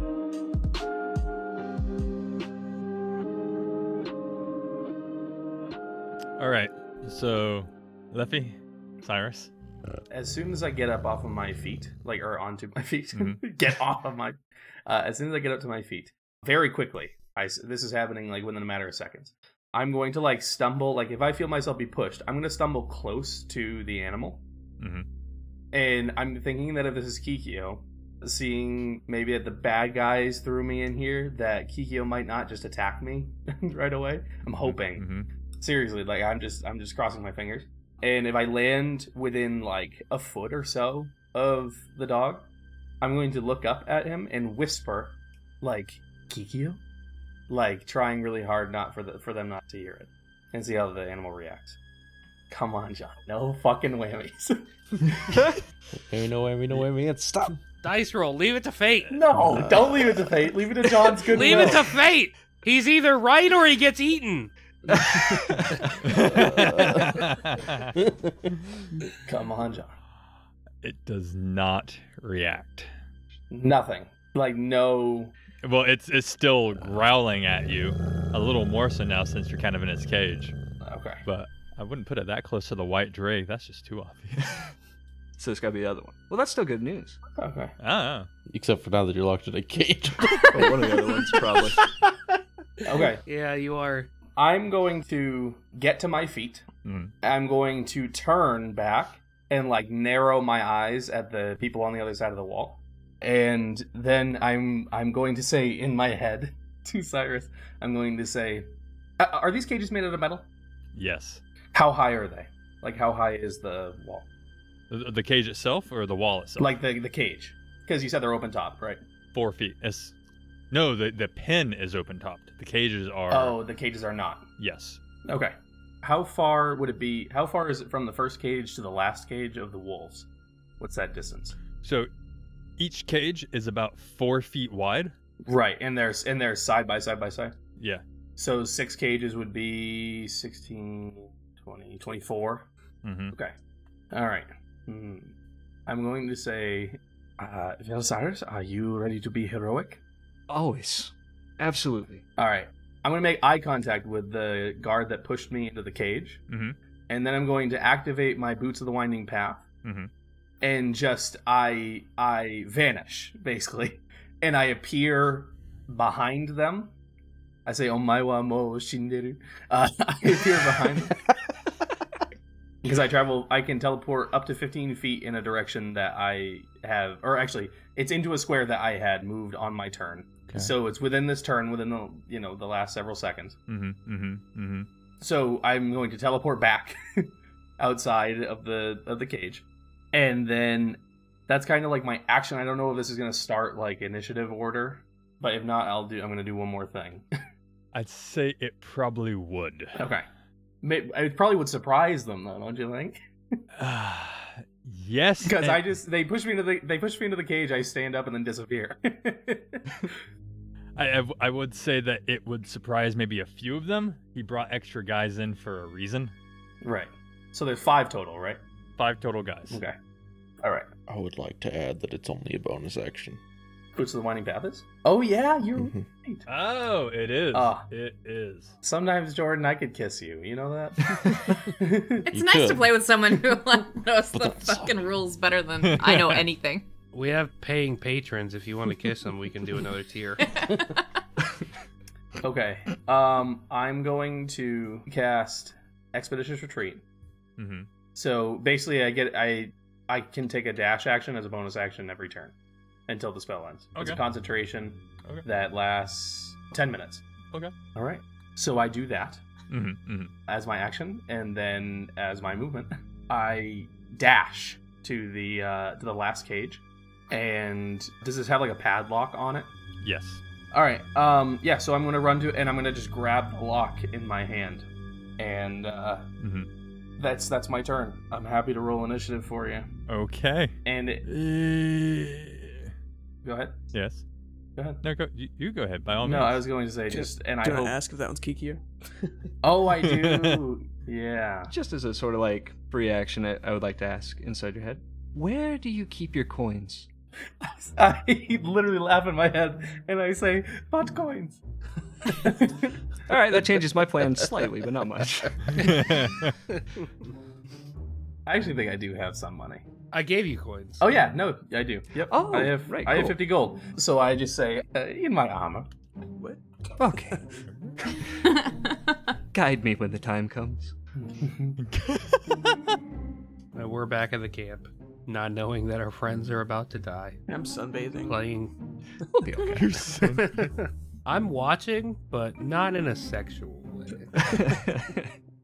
All right. So, Leffy, Cyrus. as soon as I get up off of my feet, like or onto my feet, Mhm. get off of my. Uh, as soon as I get up to my feet, very quickly, I s- this is happening like within a matter of seconds. I'm going to like stumble. Like if I feel myself be pushed, I'm going to stumble close to the animal, Mhm. and I'm thinking that if this is Kikyo, seeing maybe that the bad guys threw me in here, that Kikyo might not just attack me right away. I'm hoping Mhm. seriously like i'm just i'm just crossing my fingers and if i land within like a foot or so of the dog i'm going to look up at him and whisper like kikyo like trying really hard not for the, for them not to hear it and see how the animal reacts come on john no fucking whammies There no way, we know where we can stop. Dice roll. Leave it to fate. no don't leave it to fate leave it to john's good Leave it to fate. He's either right or he gets eaten. come on john it does not react. nothing like no Well, it's it's still growling at you a little more so now since you're kind of in its cage. okay But I wouldn't put it that close to the white drake. That's just too obvious. So it's got to be the other one. Well, that's still good news. okay Ah, Except for now that you're locked in a cage. Or one of the other ones, probably. okay Yeah, you are. i'm going to get to my feet Mm. I'm going to turn back and like narrow my eyes at the people on the other side of the wall. And then I'm I'm going to say in my head to Cyrus, I'm going to say, "Uh, "Are these cages made out of metal? yes. How high are they? Like how high is the wall? The, the cage itself or the wall itself? Like the the cage? Because you said they're open top, right? four feet. It's, no, the the pen is open topped. The cages are. Oh, the cages are not. Yes. Okay. How far would it be? How far is it from the first cage to the last cage of the wolves? What's that distance? So each cage is about four feet wide. Right, and there's and they're side by side by side. Yeah. So six cages would be 16, 20, 24. Mm-hmm. All right. Hmm. I'm going to say, uh, Velisarius, are you ready to be heroic? Always. Absolutely. All right. I'm going to make eye contact with the guard that pushed me into the cage. Mhm. And then I'm going to activate my Boots of the Winding Path. Mhm. And just, I, I vanish, basically. And I appear behind them. I say, Omaiwa mo shinderu. Uh, I appear behind them. Because I travel, I can teleport up to 15 feet in a direction that I have, or actually, it's into a square that I had moved on my turn. Okay. So it's within this turn, within the you know the last several seconds. Mm-hmm. Mm-hmm. Mm-hmm. So I'm going to teleport back outside of the of the cage, and then that's kind of like my action. I don't know if this is going to start like initiative order, but if not, I'll do. I'm going to do one more thing. I'd say it probably would. okay, May- it probably would surprise them though, don't you think? Ah, yes. Oh. Because and- I just they push me into the they push me into the cage. I stand up and then disappear. I, I w- I would say that it would surprise maybe a few of them. He brought extra guys in for a reason. right. So there's five total, right? Five total guys. Okay. All right. I would like to add that it's only a bonus action. Boots of the Winding Path is. Oh yeah, you're Mhm. right. Oh, it is. Ah. It is. Sometimes, Jordan, I could kiss you. You know that? It's You nice to could. play with someone who like, knows But the that's all. fucking rules better than I know anything. We have paying patrons. If you want to kiss them, we can do another tier. okay. Um, I'm going to cast Expeditious Retreat. Mm-hmm. So basically, I get I I can take a dash action as a bonus action every turn until the spell ends. It's a Okay. concentration Okay. that lasts ten minutes. Okay. All right. So I do that Mm-hmm. mm-hmm. as my action, and then as my movement, I dash to the uh, to the last cage. And does this have like a padlock on it? Yes. All right. Um. Yeah. So I'm gonna run to it, and I'm gonna just grab the lock in my hand, and uh, Mm-hmm. that's that's my turn. I'm happy to roll initiative for you. Okay. And it, Eh, go ahead. Yes. Go ahead. No, go, you, you go ahead by all No, means. I was going to say just, and I do you want hope. to ask if that one's Kikier? Oh, I do. yeah. Just as a sort of like free action, I, I would like to ask inside your head, where do you keep your coins? I literally laugh in my head and I say, "Pot coins." All right, that changes my plan slightly, but not much. I actually think I do have some money. I gave you coins. Oh yeah, no, I do. Yep. Oh, I have right, I have cool. fifty gold. So I just say, uh, "In my armor." What? Okay, guide me when the time comes. Uh, We're back at the camp, not knowing that our friends are about to die. I'm sunbathing. Playing. We'll be okay. You're so- I'm watching, but not in a sexual way.